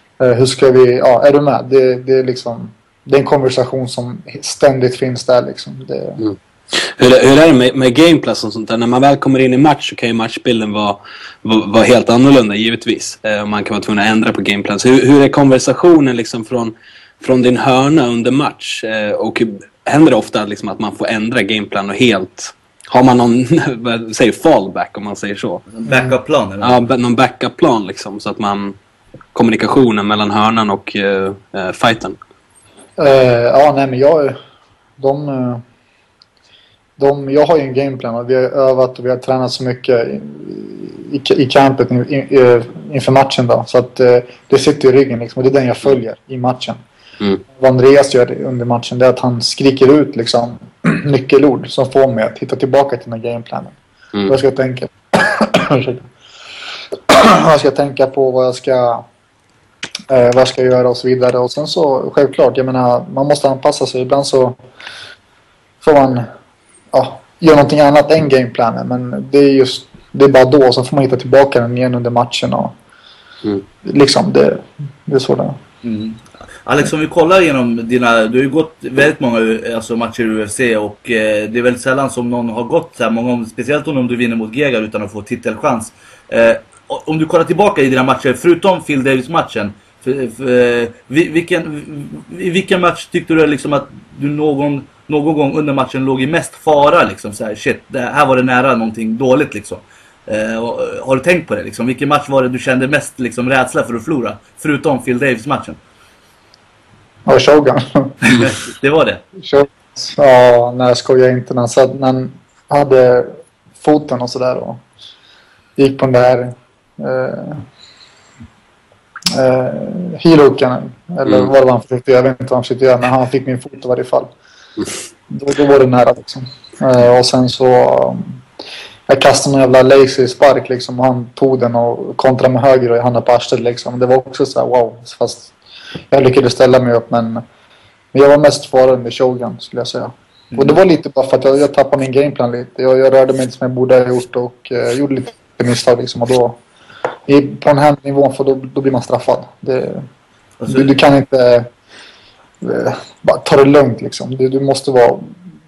Eh, hur ska vi, ja är du med? Det, det är liksom. Det är en konversation som ständigt finns där liksom. Det, mm. Hur, hur är det med, med gameplay och sånt där? När man väl kommer in i match så kan ju matchbilden vara, vara, vara helt annorlunda givetvis. Eh, man kan vara tvungen att ändra på gameplay. Så hur, hur är konversationen liksom från, från din hörna under match? Eh, och händer det ofta liksom att man får ändra gameplan och helt... Har man någon, säger fallback om man säger så? Backup-plan? Eller? Ja, någon backup-plan liksom så att man... Kommunikationen mellan hörnan och uh, uh, fighten. Uh, ja, nej men jag... De... Uh de, jag har ju en gameplan och vi har övat och vi har tränat så mycket i, i, i campet in, in, inför matchen då. Så att eh, det sitter i ryggen liksom och det är den jag följer i matchen. Mm. Vad Andreas gör under matchen det är att han skriker ut liksom nyckelord som får mig att hitta tillbaka till den här gameplanen. Mm. Vad ska jag tänka Vad ska jag tänka på, vad jag ska eh, vad jag ska göra och så vidare. Och sen så självklart, jag menar man måste anpassa sig. Ibland så får man ja, gör någonting annat än gameplanen. Men det är just det är bara då. Så får man hitta tillbaka den igen under matchen. Och, mm. Liksom det, det är så det är. Mm. Alex, om vi kollar igenom dina... Du har ju gått väldigt många alltså, matcher i UFC och eh, det är väldigt sällan som någon har gått så här många, speciellt om du vinner mot Gegar utan att få titelchans. Eh, om du kollar tillbaka i dina matcher, förutom Phil Davis-matchen, för, för, vilken, I vilken match tyckte du liksom att du någon någon gång under matchen låg i mest fara liksom så här, shit, det här var det nära någonting dåligt liksom. Eh, och, har du tänkt på det liksom? Vilken match var det du kände mest liksom rädsla för att förlora? Förutom Phil Davis-matchen. Ja, Shogun. det var det? Ja, nej jag skojar inte. När när han hade foten och sådär och gick på den där eh, eh, heelhooken. Eller mm. vad han försökte göra. Jag vet inte vad han försökte göra men han fick min fot i varje fall. Då, då var det nära liksom. Uh, och sen så... Um, jag kastade en jävla lazy spark liksom och han tog den och kontrade med höger och jag hamnade på arslet liksom. Det var också så här, wow. Fast jag lyckades ställa mig upp men, men jag var mest farlig med Shogun skulle jag säga. Mm. Och det var lite bara för att jag, jag tappade min gameplan lite. Jag, jag rörde mig inte som jag borde ha gjort och uh, gjorde lite misstag liksom. Och då, i, på den här nivån för då, då blir man straffad. Det, alltså, du, du, kan inte Eh, bara ta det lugnt liksom. Du, du måste vara